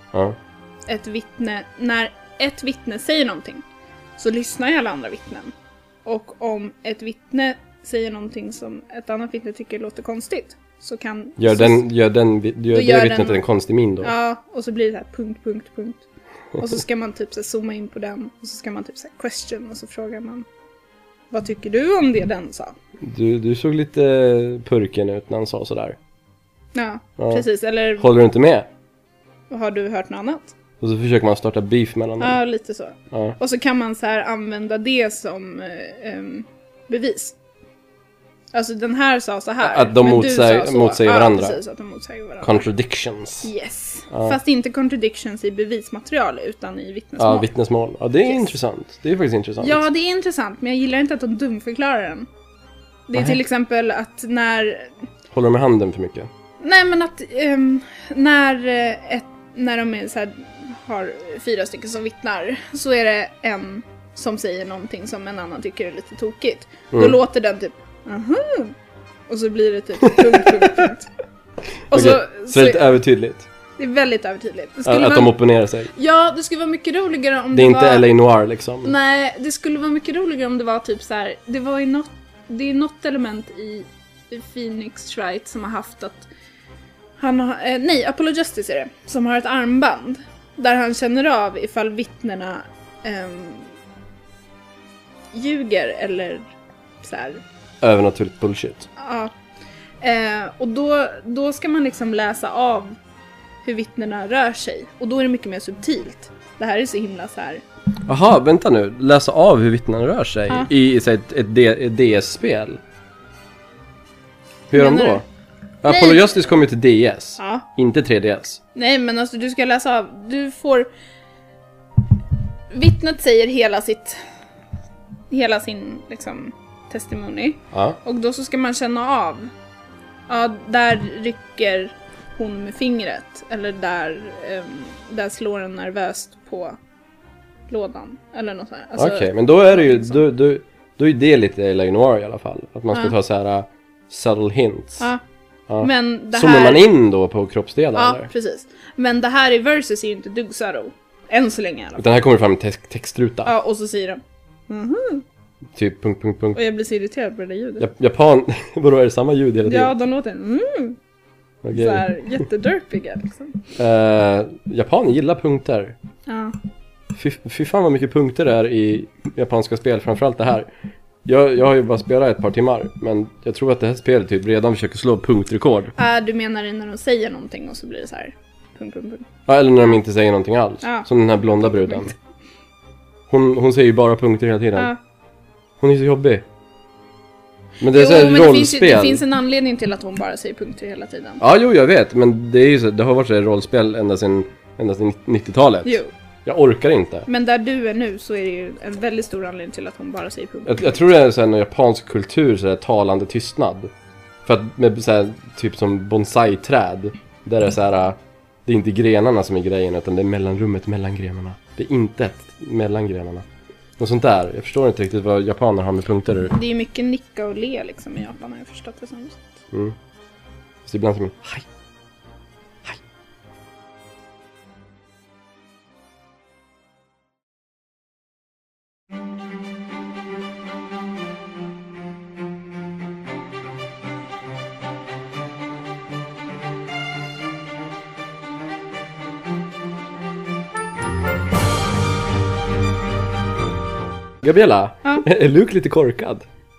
Ja. ett vittne. När ett vittne säger någonting så lyssnar ju alla andra vittnen. Och om ett vittne säger någonting som ett annat vittne tycker låter konstigt så kan... Gör, så, den, gör, den, vi- gör Då det gör vittnet den- en konstig min då? Ja, och så blir det så här punkt, punkt, punkt. Och så ska man typ så här zooma in på den och så ska man typ så här question och så frågar man Vad tycker du om det den sa? Du, du såg lite purken ut när han sa sådär. Ja, Ja. precis. Eller Håller du inte med? har du hört något annat? Och så försöker man starta beef mellan dem. Ja, lite så. Mm. Ja. Och så kan man så här använda det som eh, em, bevis. Alltså den här sa så här. Att de men du motsäger- sa så. motsäger varandra. Ja, precis. Att de motsäger varandra. Contradictions. yes. Fast inte contradictions i bevismaterial utan i vittnesmål. Ja, vittnesmål. Ja, det är Yes. intressant. Det är faktiskt intressant. Ja, det är intressant, men jag gillar inte att de dumförklarar den. Det är Nej. till exempel att när... Håller de med handen för mycket? Nej, men att ehm, när, eh, ett, när de är så här, har fyra stycken som vittnar så är det en som säger någonting som en annan tycker är lite tokigt. Då Mm. låter den typ aha och så blir det typ punkt, punkt, punkt. Och Okej, så, så det är lite övertydligt. det är väldigt övertydligt. Det skulle Att, att de vara, opponerar sig. ja, det skulle vara mycket roligare om Det är inte var... LA Noir liksom. Nej, det skulle vara mycket roligare om det var typ så här. Det var ju något, det är något element i i Phoenix Wright som har haft att han har, eh, nej, Apollo Justice är det, som har ett armband där han känner av ifall vittnena ehm, ljuger eller så här, Övernaturligt bullshit. ja. Eh, och då, då ska man liksom läsa av hur vittnena rör sig och då är det mycket mer subtilt. Det här är så himla så här Jaha, vänta nu. Läsa av hur vittnen rör sig Ja. i, i så här, ett, ett, D- ett DS-spel. Hur gör de Menar då? Apollo Justice kom ju till DS, ja. inte 3DS. Nej men alltså du ska läsa av, du får... Vittnet säger hela sitt... Hela sin liksom testimony. Ja. Och då så ska man känna av. Ja, där rycker hon med fingret. Eller där, ehm, där slår den nervöst på lådan. Eller något Alltså, sånt. Okej, men då är det ju, då, då, då är det lite LA Noir i alla fall. Att man ska liksom. Ja. ta så här uh, subtle hints. ja. Ja. Men det Zoomar här... man in då på kroppsdelar Ja, eller? precis. Men det här i Versus är ju inte dugg så här då. Än så länge i alla fall. Utan här kommer fram en tex- textruta. Ja, och så säger de. "Mhm." Typ punkt, punkt, punkt. Och jag blir så irriterad på det där ljudet. Ja- Japan, vadå är det samma ljud hela Ja, tiden? de låter mm, Okej. så här jättedörpiga liksom. Eh, Japan gillar punkter. Ja. Fy, fy fan vad mycket punkter det är i japanska spel, framförallt det här. Jag, jag har ju bara spelat ett par timmar, men jag tror att det här spelet typ redan försöker slå punktrekord. Ah, du menar det när de säger någonting och så blir det så här. Punkt, punkt, punkt. Ja, eller när de inte säger någonting alls. Ja. Som den här blonda bruden. Hon, hon säger ju bara punkter hela tiden. Ja. Hon är så jobbig. Men det är så här jo, men det finns, ju, rollspel. det finns en anledning till att hon bara säger punkter hela tiden. Ja, jo, jag vet. Men det, är ju så, det har varit så här rollspel ända sedan, ända sedan 90-talet. Jo, Jag orkar inte. men där du är nu så är det ju en väldigt stor anledning till att hon bara säger punkter. Jag, jag tror det är så här, en japansk kultur, så här, talande tystnad. För att med så här, typ som bonsai-träd. Där det är så här, äh, det är inte grenarna som är grejen utan det är mellanrummet mellan grenarna. Det är inte ett mellan grenarna. Något sånt där. Jag förstår inte riktigt vad japaner har med punkter Det är ju mycket nicka och le liksom i Japan har jag förstått det som. mm. Så ibland som hej. Gabriella, Ja. är Luke lite korkad?